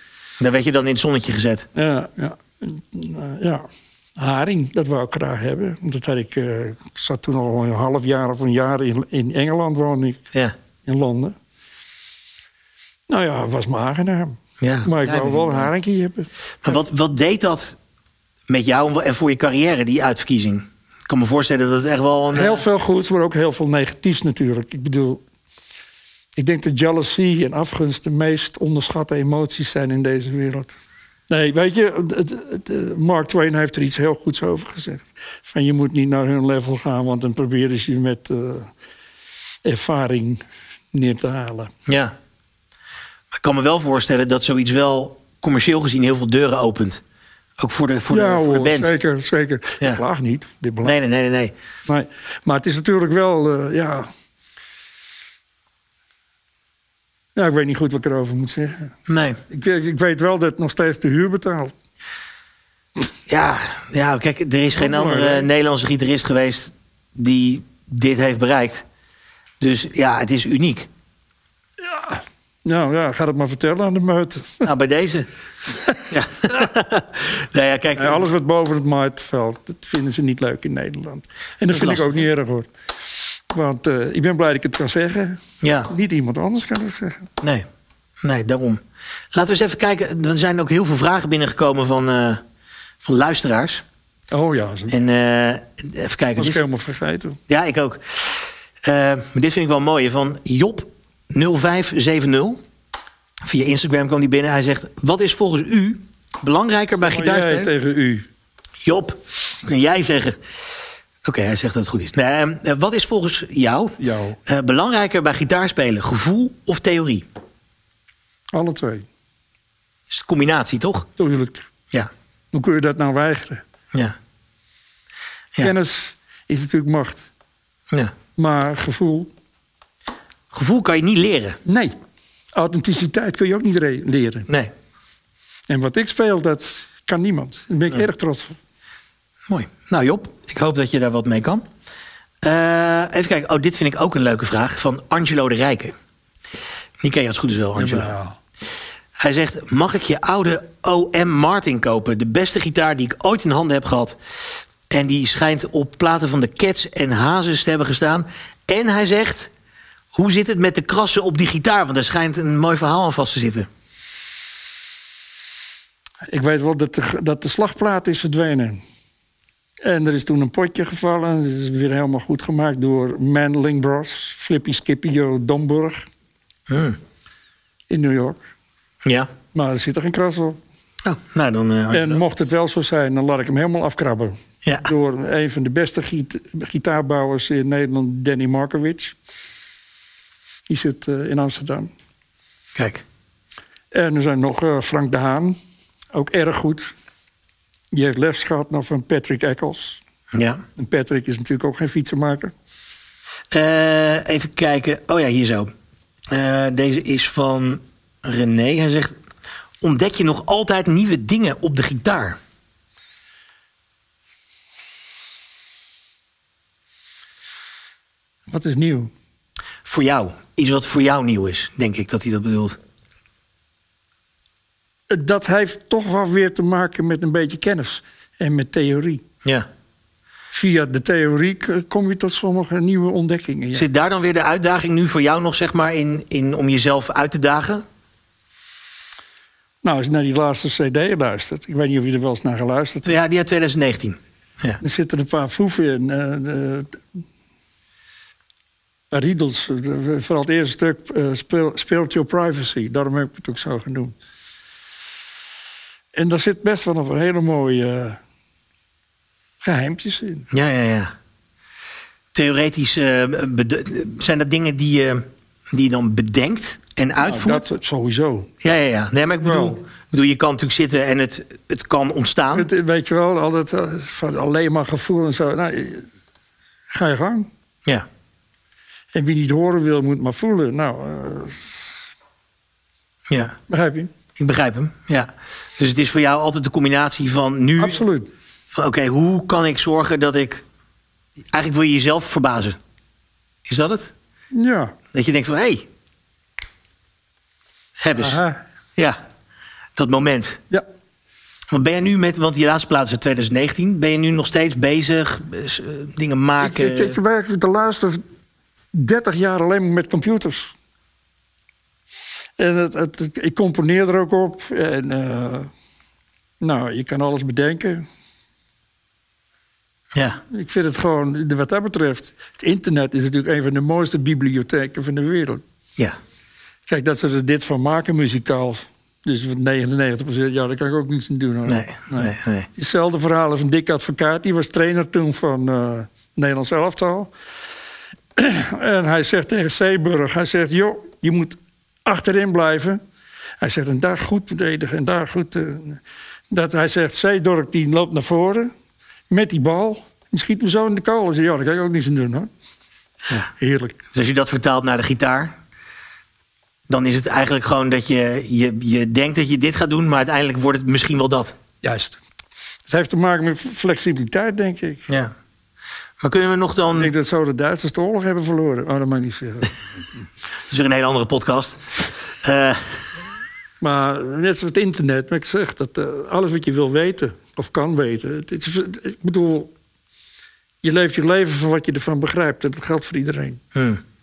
Daar werd je dan in het zonnetje gezet. ja, ja, En, eh, ja. Haring, dat wou ik graag hebben. Want dat had ik, eh, ik zat toen al een half jaar of een jaar in, in Engeland, woonde ik Ja, in Londen. Nou ja, was me aangenaam. ja. Maar ik Ja, wou wel een haringje hebben. Maar wat, wat deed dat met jou en voor je carrière, die uitverkiezing? Ik kan me voorstellen dat het echt wel een... eh, Heel veel goeds, maar ook heel veel negatiefs natuurlijk. Ik bedoel, ik denk dat jealousy en afgunst de meest onderschatte emoties zijn in deze wereld. Nee, weet je, het- het- het, eh, Mark Twain heeft er iets heel goeds over gezegd. Van je moet niet naar hun level gaan, want dan proberen ze je met eh, ervaring neer te halen. Ja. Maar ik kan me wel voorstellen dat zoiets wel commercieel gezien heel veel deuren opent. Ook voor de, voor ja, de, voor hoor, de band. zeker, zeker. Ja. Ik klaag niet, dit belangrijk. Nee, nee, nee, nee, nee. Maar, maar het is natuurlijk wel, eh, ja... Ja, ik weet niet goed wat ik erover moet zeggen. Nee. Ik, weet- ik weet wel dat nog steeds de huur betaalt. Ja, ja, kijk, er is geen mooi, andere hè? eh, Nederlandse gitarist geweest die dit heeft bereikt. Dus ja, het is uniek. Ja. Nou ja, ga dat maar vertellen aan de meut. Nou, bij deze. ja. nou ja, kijk. Nee, alles wat boven het marktveld, dat vinden ze niet leuk in Nederland. En dat vind lastig, ik ook niet erg hoor. Want eh, ik ben blij dat ik het kan zeggen. Ja, Niet iemand anders kan het zeggen. nee. Nee, daarom. Laten we eens even kijken. Er zijn ook heel veel vragen binnengekomen van, eh, van luisteraars. Oh ja, dat En eh, even kijken. was ik Dit, helemaal vergeten. ja, ik ook. Eh, maar dit vind ik wel mooi. Van Job 0570. Via Instagram kwam die binnen. Hij zegt: Wat is volgens u belangrijker bij Maar jij gitaarspelen? tegen u. Job, kun jij zeggen. Oké, hij zegt dat het goed is. Nee, eh, wat is volgens jou Jou. eh, belangrijker bij gitaarspelen? Gevoel of theorie? Dat Alle twee. is de combinatie, toch? Tuurlijk. Ja. Hoe kun je dat nou weigeren? ja. Ja. Kennis is natuurlijk macht. ja. Maar gevoel, Gevoel kan je niet leren. nee. Authenticiteit kun je ook niet re- leren. Nee. En wat ik speel, dat kan niemand. Daar ben ik erg trots op. Mooi. Nou Job, ik hoop dat je daar wat mee kan. Eh, even kijken. Oh, dit vind ik ook een leuke vraag. Van Angelo de Rijken. Die ken je als het goed is wel, Angelo. Ja. Hij zegt: Mag ik je oude OM Martin kopen? De beste gitaar die ik ooit in handen heb gehad. En die schijnt op platen van de Cats en Hazes te hebben gestaan. En hij zegt: Hoe zit het met de krassen op die gitaar? Want er schijnt een mooi verhaal aan vast te zitten. Ik weet wel dat de, dat de slagplaat is verdwenen. En er is toen een potje gevallen. en Dat is weer helemaal goed gemaakt door Mandeling Bros. Flippy Scipio Domburg Hmm. in New York. Ja. Maar er zit er geen kras op. Oh, nou dan. eh, En mocht het wel zo zijn, dan laat ik hem helemaal afkrabben. ja. Door een van de beste giet- gitaarbouwers in Nederland, Danny Markovic. Die zit eh, in Amsterdam. Kijk. En er zijn nog eh, Frank de Haan, ook erg goed. Die heeft les gehad nog van Patrick Eccles. Ja. En Patrick is natuurlijk ook geen fietsenmaker. Eh, even kijken. Oh ja, hier zo. Eh, deze is van René. Hij zegt: Ontdek je nog altijd nieuwe dingen op de gitaar? Wat is nieuw? Voor jou. Iets wat voor jou nieuw is, denk ik dat hij dat bedoelt. Eh, Dat heeft toch wel weer te maken met een beetje kennis en met theorie. Ja. Via de theorie k- kom je tot sommige nieuwe ontdekkingen. ja. Zit daar dan weer de uitdaging nu voor jou nog, zeg maar, in, in om jezelf uit te dagen? Nou, als je naar die laatste CD luistert, ik weet niet of je er wel eens naar geluisterd Ja, die uit 2019. Ja. Er zitten een paar foeven in. eh, de- een paar riedels. eh, de- Vooral het eerste stuk, eh, Spir- Spiritual Privacy. Daarom heb ik het ook zo genoemd. En daar zit best wel een hele mooie eh, geheimpjes in. Ja, ja, ja. Theoretisch eh, bede- eh, zijn dat dingen die je, die je dan bedenkt en Nou, uitvoert. Oh. dat sowieso. Ja, ja, ja. Nee, maar ik bedoel, Wel. ik bedoel je kan natuurlijk zitten en het, het kan ontstaan. Het, eh, weet je wel, altijd eh, van alleen maar gevoel en zo. Nou, eh, ga je gang. Ja. En wie niet horen wil, moet maar voelen. Nou, eh, ja, begrijp je? ik begrijp hem. Ja. Dus het is voor jou altijd de combinatie van nu. Absoluut. Van oké, hoe kan ik zorgen dat ik. Eigenlijk wil je jezelf verbazen. Is dat het? Ja. Dat je denkt van hé. Hey, heb eens. Aha. Ja, dat moment. Ja. Want ben je nu met, want die laatste plaats uit 2019, ben je nu nog steeds bezig eh, s- eh, dingen maken? Ik, ik, ik werk de laatste 30 jaar alleen maar met computers. En het, het, ik componeer er ook op. En, eh, nou, je kan alles bedenken. Ja, Ik vind het gewoon, wat dat betreft... het internet is natuurlijk een van de mooiste bibliotheken van de wereld. ja, Kijk, dat ze er dit van maken muzikaal... dus van 99 ja, daar kan ik ook niets aan doen. Hoor. nee, nee, nee. Hetzelfde verhaal als een dik advocaat. Die was trainer toen van eh Nederlands elftal. en hij zegt tegen Zeeburg, hij zegt, joh, je moet achterin blijven. Hij zegt, en daar goed verdedigen en daar goed... eh, dat hij zegt, Zeedorp die loopt naar voren met die bal. En schiet hem zo in de kolen. Ik zeg, Ja, daar kan ik ook niets aan doen hoor. Heerlijk. Dus als je dat vertaalt naar de gitaar, dan is het eigenlijk gewoon dat je, je, je denkt dat je dit gaat doen, maar uiteindelijk wordt het misschien wel dat. Juist. Het heeft te maken met flexibiliteit, denk ik. Ja. Maar kunnen we nog dan... Ik denk dat zo de Duitsers de oorlog hebben verloren. Oh, dat mag ik niet zeggen. Dat is weer een hele andere podcast. Eh, Maar net zoals het internet, maar ik zeg dat eh, alles wat je wil weten of kan weten. Het is, ik bedoel, je leeft je leven van wat je ervan begrijpt. En dat geldt voor iedereen. hmm.